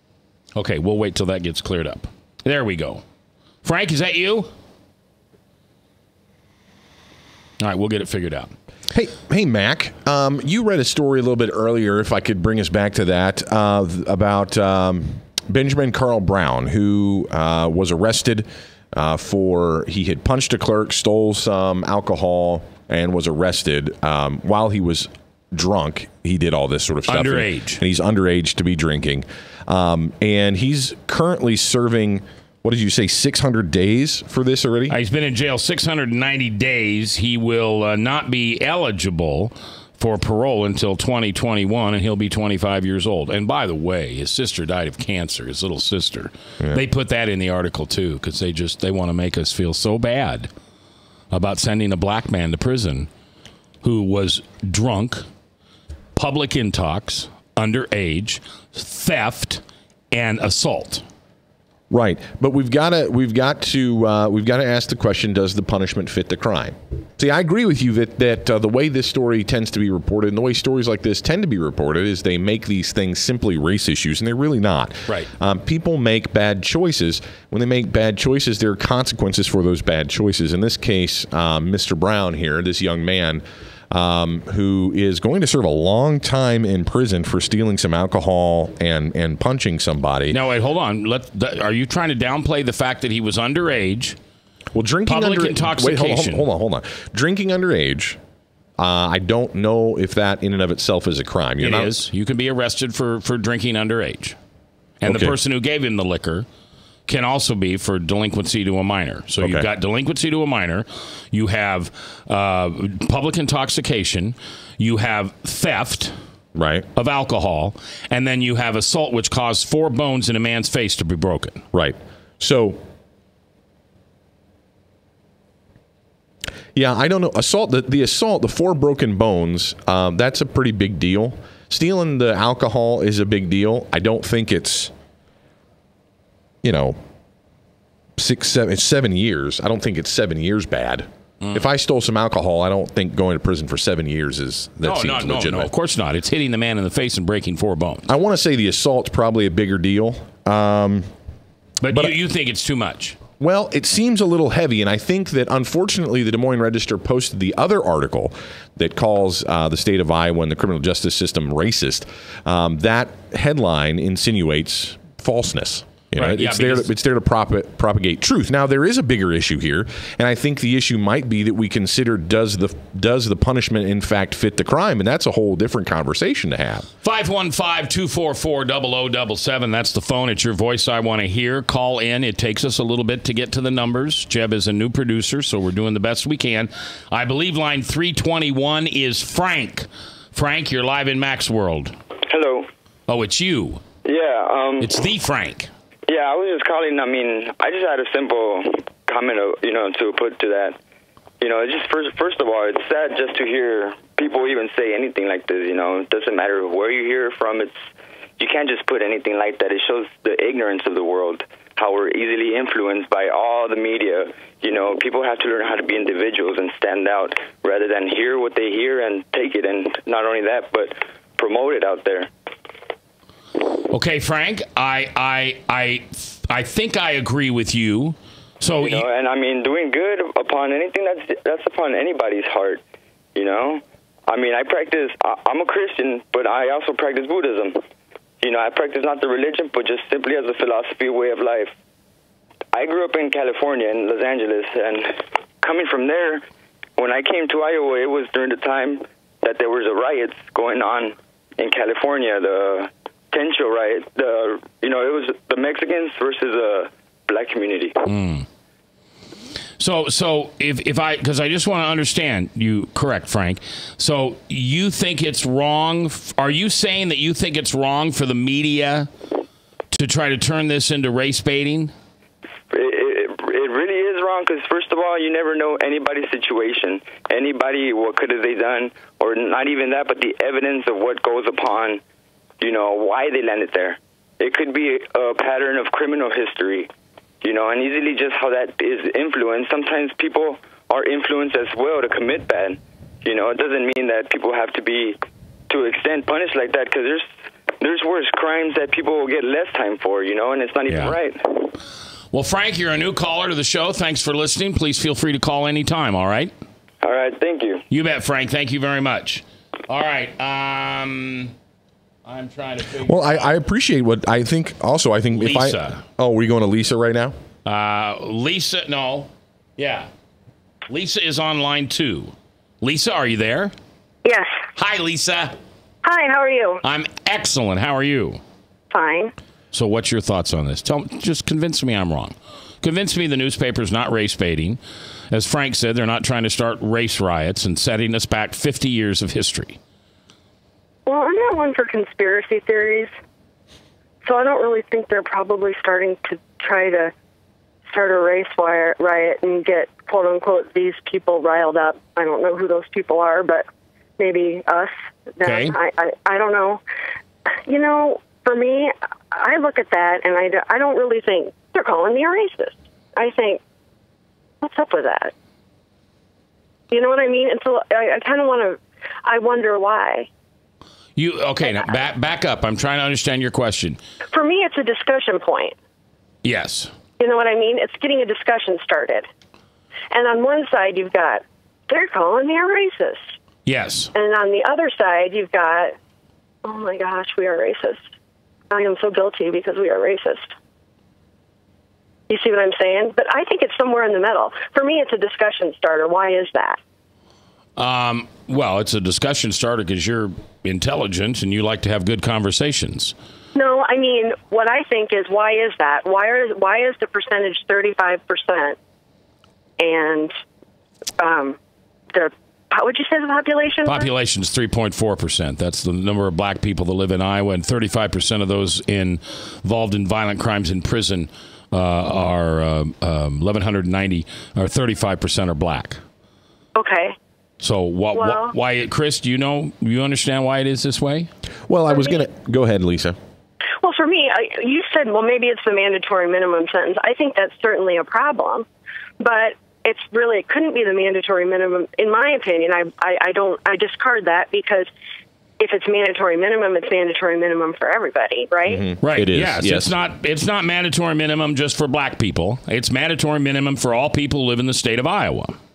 Okay, we'll wait till that gets cleared up. There we go. Frank, is that you? All right, we'll get it figured out. Hey, hey, Mac. Um, you read a story a little bit earlier. If I could bring us back to that uh, about um, Benjamin Carl Brown, who uh, was arrested uh, for he had punched a clerk, stole some alcohol, and was arrested um, while he was drunk. He did all this sort of stuff. Underage. and he's underage to be drinking. Um, and he's currently serving. What did you say? Six hundred days for this already? Uh, he's been in jail 690 days. He will uh, not be eligible for parole until 2021, and he'll be 25 years old. And by the way, his sister died of cancer. His little sister. They put that in the article too because they just they want to make us feel so bad about sending a black man to prison who was drunk, public intox, underage, theft, and assault. Right, but we've got to we've got to uh, we've got to ask the question: Does the punishment fit the crime? See, I agree with you that that uh, the way this story tends to be reported, and the way stories like this tend to be reported, is they make these things simply race issues, and they're really not. Right. Um, people make bad choices. When they make bad choices, there are consequences for those bad choices. In this case, um, Mr. Brown here, this young man. Um, who is going to serve a long time in prison for stealing some alcohol and, and punching somebody? Now, wait, hold on. Let th- are you trying to downplay the fact that he was underage? Well, drinking public under, intoxication. Wait, hold, on, hold on, hold on. Drinking underage. Uh, I don't know if that in and of itself is a crime. It You're is. not- You can be arrested for for drinking underage, and Okay. the person who gave him the liquor can also be for delinquency to a minor. So you've got delinquency to a minor, you have uh, public intoxication, you have theft. Right. Of alcohol, and then you have assault, which caused four bones in a man's face to be broken. Right. So, yeah, I don't know. Assault, the, the assault, the four broken bones, um, that's a pretty big deal. Stealing the alcohol is a big deal. I don't think it's, you know, six, seven, it's seven years. I don't think it's seven years bad. Mm. If I stole some alcohol, I don't think going to prison for seven years is that no, seems no, no, legitimate. no. Of course not. It's hitting the man in the face and breaking four bones. I want to say the assault's probably a bigger deal. Um, But, you, you think it's too much? Well, it seems a little heavy, and I think that unfortunately the Des Moines Register posted the other article that calls uh, the state of Iowa and the criminal justice system racist. Um, that headline insinuates falseness. You know, Right, yeah, it's there. To, it's there to prop- propagate truth. Now there is a bigger issue here, and I think the issue might be that we consider does the does the punishment in fact fit the crime, and that's a whole different conversation to have. 515-244-0077. That's the phone. It's your voice I want to hear. Call in. It takes us a little bit to get to the numbers. Jeb is a new producer, so we're doing the best we can. I believe line 321 is Frank. Frank, you're live in Mac's World. Hello. Oh, it's you. Yeah. Um, It's the Frank. Yeah, I was just calling. I mean, I just had a simple comment, you know, to put to that. You know, just first, first of all, it's sad just to hear people even say anything like this. You know, it doesn't matter where you hear it from. It's you can't just put anything like that. It shows the ignorance of the world, how we're easily influenced by all the media. You know, people have to learn how to be individuals and stand out rather than hear what they hear and take it. And not only that, but promote it out there. Okay, Frank, I I I I think I agree with you. So you know, and I mean, doing good upon anything that's that's upon anybody's heart. You know, I mean, I practice. I, I'm a Christian, but I also practice Buddhism. You know, I practice not the religion, but just simply as a philosophy, way of life. I grew up in California, in Los Angeles, and coming from there, when I came to Iowa, it was during the time that there was a riots going on in California, the Tencho riot. The you know, it was the Mexicans versus the black community. Mm. So, so if, if I, because I just want to understand you correct, Frank. So you think it's wrong? Are you saying that you think it's wrong for the media to try to turn this into race baiting? It, it, it really is wrong because first of all, you never know anybody's situation, anybody what could have they done, or not even that, but the evidence of what goes upon, you know, why they landed there. It could be a pattern of criminal history, you know, and easily just how that is influenced. Sometimes people are influenced as well to commit bad. You know, it doesn't mean that people have to be to an extent punished like that because there's there's worse crimes that people will get less time for, you know, and it's not even Yeah. right. Well, Frank, you're a new caller to the show. Thanks for listening. Please feel free to call anytime, all right? All right, thank you. You bet, Frank. Thank you very much. All right. Um, I'm trying to figure Well, I, I appreciate what I think. Also, I think if I Lisa. oh, we going to Lisa right now? Uh, Lisa, no. Yeah. Lisa is on line two. Lisa, are you there? Yes. Hi, Lisa. Hi, how are you? I'm excellent. How are you? Fine. So, what's your thoughts on this? Tell, just convince me I'm wrong. Convince me the newspaper's not race baiting. As Frank said, they're not trying to start race riots and setting us back 50 years of history. Well, I'm not one for conspiracy theories, so I don't really think they're probably starting to try to start a race wire, riot and get quote unquote these people riled up. I don't know who those people are, but maybe us. Okay. I, I I don't know. You know, for me, I look at that and I, I don't really think they're calling me a racist. I think, what's up with that? You know what I mean? And so I, I kind of want to. I wonder why. You okay? Now back back up. I'm trying to understand your question. For me, it's a discussion point. Yes. You know what I mean? It's getting a discussion started. And on one side, you've got, they're calling me a racist. Yes. And on the other side, you've got, oh my gosh, we are racist. I am so guilty because we are racist. You see what I'm saying? But I think it's somewhere in the middle. For me, it's a discussion starter. Why is that? Um, well, it's a discussion starter because you're intelligent and you like to have good conversations. No, I mean, what I think is why is that? Why are why is the percentage 35% and um, the how would you say the population? Population is 3.4 percent. That's the number of black people that live in Iowa, and 35 percent of those in, involved in violent crimes in prison uh, are um, um, 1,190, or 35 percent are black. Okay. So, what, Well- what, why, Chris? Do you know? You understand why it is this way? Well, I was gonna go ahead, Lisa. Well, for me, I, you said, well, maybe it's the mandatory minimum sentence. I think that's certainly a problem, but it's really it couldn't be the mandatory minimum. In my opinion, I I, I don't I discard that because if it's mandatory minimum, it's mandatory minimum for everybody, right? Mm-hmm. Right. It is, Yes, yes. It's not. It's not mandatory minimum just for black people. It's mandatory minimum for all people who live in the state of Iowa.